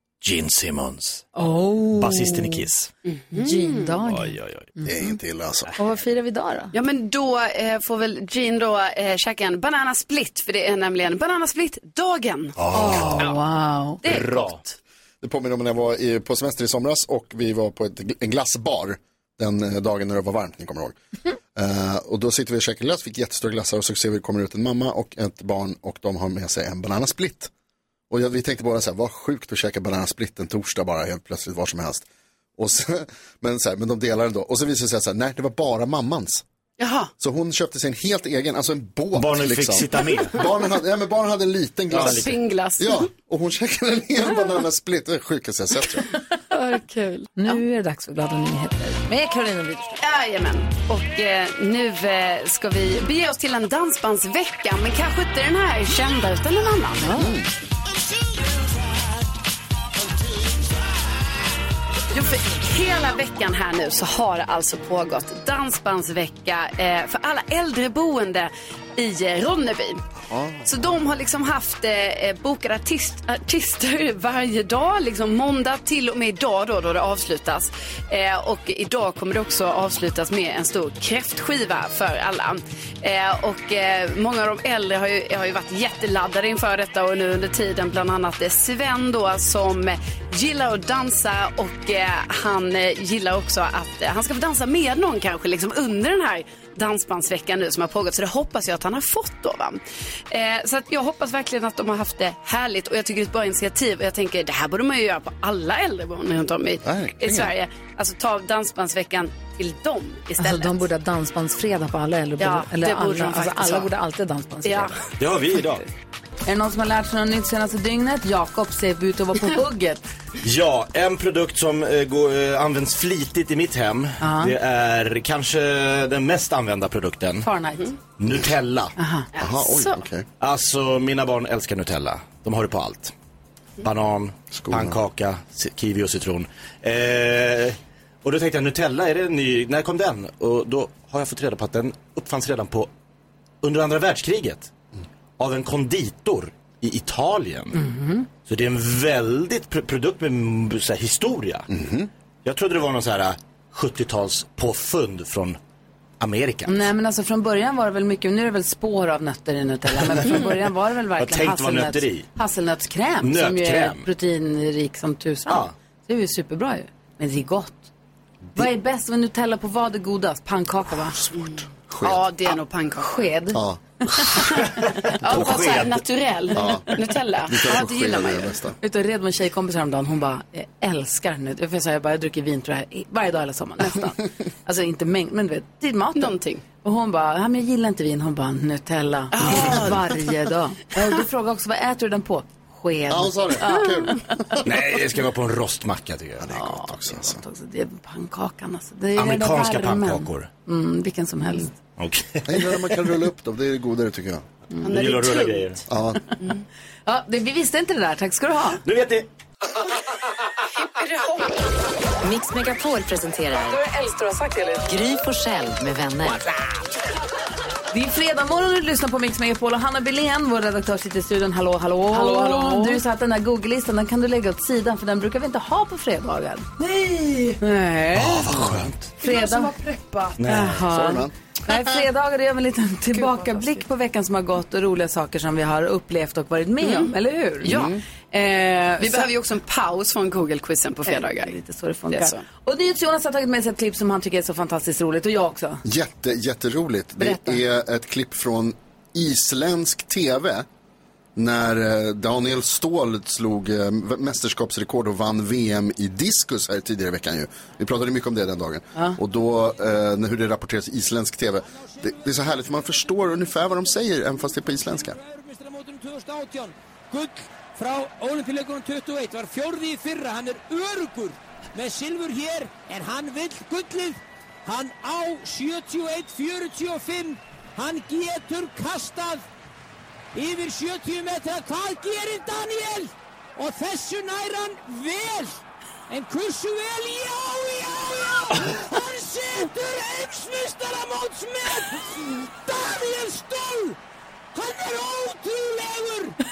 Gene Simmons, Oh. Mm. basisten i Kiss. Jean-dagen. Oj, oj, oj. Det är inte illa alltså. Och vad firar vi idag då? Ja men då eh, får väl Jean då eh, käka en banana split för det är nämligen banana split-dagen. Oh, wow. Det är Bra. Det påminner om när jag var i- på semester i somras och vi var på ett, en glassbar den eh, dagen när det var varmt, ni kommer ihåg. Eh, och då sitter vi och käkar glass, fick jättestora glassar och så ser vi kommer ut en mamma och ett barn och de har med sig en banana split. Och jag, vi tänkte bara så här, vad sjukt att käka banana split en torsdag bara helt plötsligt var som helst. Och så, men, så här, men de delar den då. Och så visade det sig så här, nej det var bara mammans. Jaha, Så hon köpte sig en helt egen, alltså en båt. Barnen fick liksom. sitta med. Barnen hade, ja, men barnen hade en liten glass. singlas. Ja, och hon käkade en hel banana split. Det är det sjukaste jag sett tror jag. kul. Nu är det dags för glada nyheter Alltså, med Karolina Widerström. Jajamän. Och eh, nu eh, ska vi bege oss till en dansbandsvecka, men kanske inte den här kända utan en annan. Jo, för hela veckan här nu så har det alltså pågått dansbandsvecka eh, för alla äldreboende i eh, Ronneby. Så de har liksom haft eh, eh, bokade artist, artister varje dag, liksom måndag till och med idag då, då det avslutas. Eh, och idag kommer det också avslutas med en stor kräftskiva för alla. Eh, och eh, många av de äldre har ju, har ju varit jätteladdade inför detta och nu under tiden bland annat eh, Sven då som gillar att dansa och eh, han eh, gillar också att eh, han ska få dansa med någon kanske liksom under den här dansbandsveckan nu som har pågått så det hoppas jag att han har fått då va. Eh, så att jag hoppas verkligen att de har haft det härligt och jag tycker det är ett bra initiativ och jag tänker det här borde man ju göra på alla äldreboenden runt om i, i Verkligen. Sverige. Alltså ta dansbandsveckan till dem istället. Alltså, de borde ha dansbandsfredag på alla äldreboenden. Ja, Eller det borde alla. de alltså, faktiskt alla ha. borde alltid ha dansbandsfredag. ja. Det har vi idag. Är det någon som har lärt sig något nytt senaste dygnet? Jakob ser ut att vara på hugget. Ja, en produkt som eh, går, eh, används flitigt i mitt hem, det är kanske den mest använda produkten, Fahrenheit. Mm. Nutella. Jaha, oj, Så. okej. Alltså, mina barn älskar Nutella. De har det på allt. Banan, Skolan. pannkaka, ci- kiwi och citron. Eh, och då tänkte jag, Nutella, är det en ny? När kom den? Och då har jag fått reda på att den uppfanns redan på under andra världskriget av en konditor i Italien. Mhm. Så det är en väldigt pr- produkt med m- så här, historia. Mhm. Jag trodde det var någon så här 70-tals påfund från Amerika. Nej men alltså från början var det väl mycket, nu är det väl spår av nötter i Nutella, men från början var det väl verkligen Jag tänkte vad nötter i. hasselnötskräm som ju är Nötkräm. proteinrik som tusan. Ja. Det är ju superbra ju. Men det är gott. Vad är bäst med Nutella på vad är godast? Pannkaka va? ja, det är nog pannkaka. Sked? Ja, Ja, det var så här sked. naturell Nutella. det är Ja, det kanske gillar sker man det ju. bästa. Ute och red med en tjejkompis häromdagen, hon bara eh, älskar Nutella. Jag får säga, jag bara, jag dricker vin tror jag, i- varje dag hela sommaren nästan. alltså inte mängd, men du vet, till maten. Någonting. Och hon bara, ja, men jag gillar inte vin. Hon bara, Nutella. Varje dag. Eh, Du frågade också, vad äter du den på? Sked. Alltså. Ja, hon sa det. Kul. Nej, det ska vara på en rostmacka tycker jag. Gott också, alltså. Också, det är pannkakan alltså. Det är den Amerikanska där värmen. pannkakor. Mm, vilken som helst. Okej. Jag gillar när man kan rulla upp dem. Det är godare tycker jag. Du gillar att rulla grejer. Ja, Ja, det, vi visste inte det där. Tack ska du ha. Nu vet ni. Mix Megapol presenterar Gry Forssell med vänner. Det är fredag morgon och du lyssnar på Mix Megapol och Hanna Billén, vår redaktör, sitter i studion. Hallå, hallå. hallå, hallå. Du sa att den där Google-listan den kan du lägga åt sidan för den brukar vi inte ha på fredagar. Nej! Nej. Åh, vad skönt. Fredag. Nej. sorry man. Nej, fredagar det gör vi en liten tillbakablick på veckan som har gått och roliga saker som vi har upplevt och varit med om, eller hur? Ja. Eh, Mm. Vi så- behöver ju också en paus från Google-quizen på fredagar. Det är lite så det funkar. Det är så. Och NyhetsJonas har tagit med sig ett klipp som han tycker är så fantastiskt roligt och jag också. Jätte, jätteroligt. Berätta. Det är ett klipp från isländsk tv när eh, Daniel Ståhl slog eh, mästerskapsrekord och vann VM i diskus här tidigare i veckan ju. Vi pratade mycket om det den dagen. Och då, eh, när- hur det rapporteras i isländsk tv. Det, det är så härligt för man förstår ungefär vad de säger även fast det är på isländska. Evrópumeistaramótinu 2018 gull frá Ólympíuleikunum 21 var fjórði í fyrra, hann er örugur með silfur hér en hann vill gullið hann á 71-45 hann getur kastað yfir 70 metra hvað gerir Daniel og þessu nær hann vel en hversu vel já, já, já hann setur heimsmystaramótsmet Daniel Stól hann er ótrúlegur